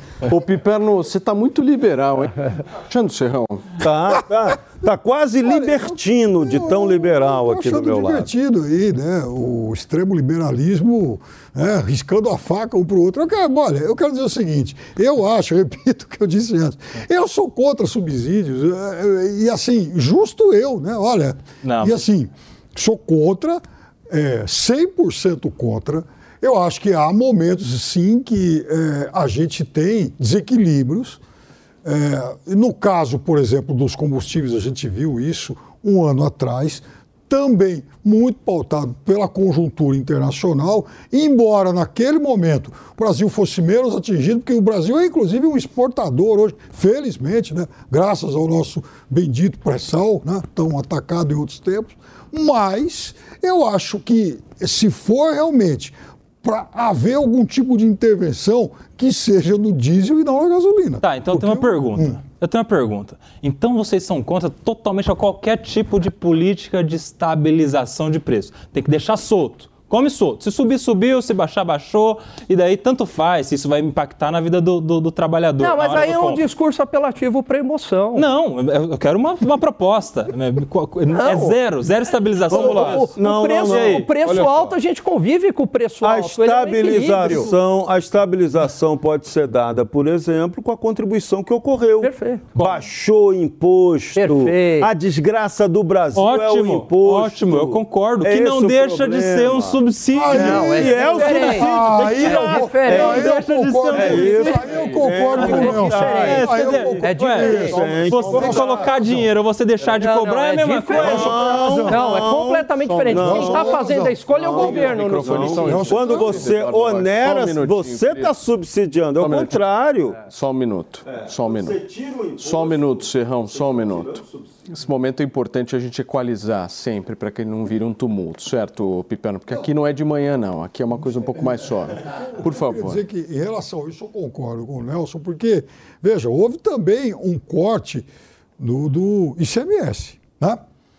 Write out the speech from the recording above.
Ô, Piperno, você tá muito liberal, hein? Alexandre Serrão. Tá, tá, tá quase libertino de tão liberal aqui do meu lado. divertido aí, né? O extremo liberalismo né? riscando a faca um para o outro. Eu quero, olha, eu quero dizer o seguinte: eu acho, eu repito o que eu disse antes, eu sou contra subsídios, eh, eh, e assim, justo eu, né? Olha, Não. e assim, sou contra, é, 100% contra. Eu acho que há momentos, sim, que eh, a gente tem desequilíbrios. É, no caso, por exemplo, dos combustíveis, a gente viu isso um ano atrás, também muito pautado pela conjuntura internacional, embora naquele momento o Brasil fosse menos atingido, porque o Brasil é inclusive um exportador hoje, felizmente, né, graças ao nosso bendito pré-sal, né, tão atacado em outros tempos, mas eu acho que se for realmente para haver algum tipo de intervenção que seja no diesel e não na gasolina. Tá, então tem uma pergunta. Eu tenho uma pergunta. Então vocês são contra totalmente a qualquer tipo de política de estabilização de preço. Tem que deixar solto. Come solto. Se subir, subiu. Se baixar, baixou. E daí tanto faz se isso vai impactar na vida do, do- do trabalhador. Não, mas aí é um compra. discurso apelativo para emoção. Não, eu quero uma, uma proposta. É zero, zero estabilização do O, o- preço. o Não, preço, não, não. o preço só. alto, a gente convive com o preço A alto. é estabilização, a estabilização pode ser dada, por exemplo, com a contribuição que ocorreu. Perfeito. Baixou o imposto. Perfeito. A desgraça do Brasil é o Ótimo, imposto. ótimo, eu concordo. É que não deixa de ser um problema. Subsídio. Não, é E é o diferente. subsídio. Aí É eu, concordo isso. isso. Aí eu concordo com o Nelson. É. É diferente. Você colocar dinheiro ou você deixar de cobrar não, é a mesma diferente. coisa. Não, não, é completamente diferente. Quem está fazendo a escolha é o governo. Quando você onera, você está subsidiando. É o contrário. Só um minuto, só um minuto. Só um minuto, Serrão, só um minuto. Esse momento é importante a gente equalizar sempre para que não vire um tumulto, certo, Piperno? Porque aqui não é de manhã, não. Aqui é uma coisa um pouco mais sóbria. Por Quer favor. dizer que, em relação a isso, eu concordo com o Nelson, porque, veja, houve também um corte no, do ICMS, né?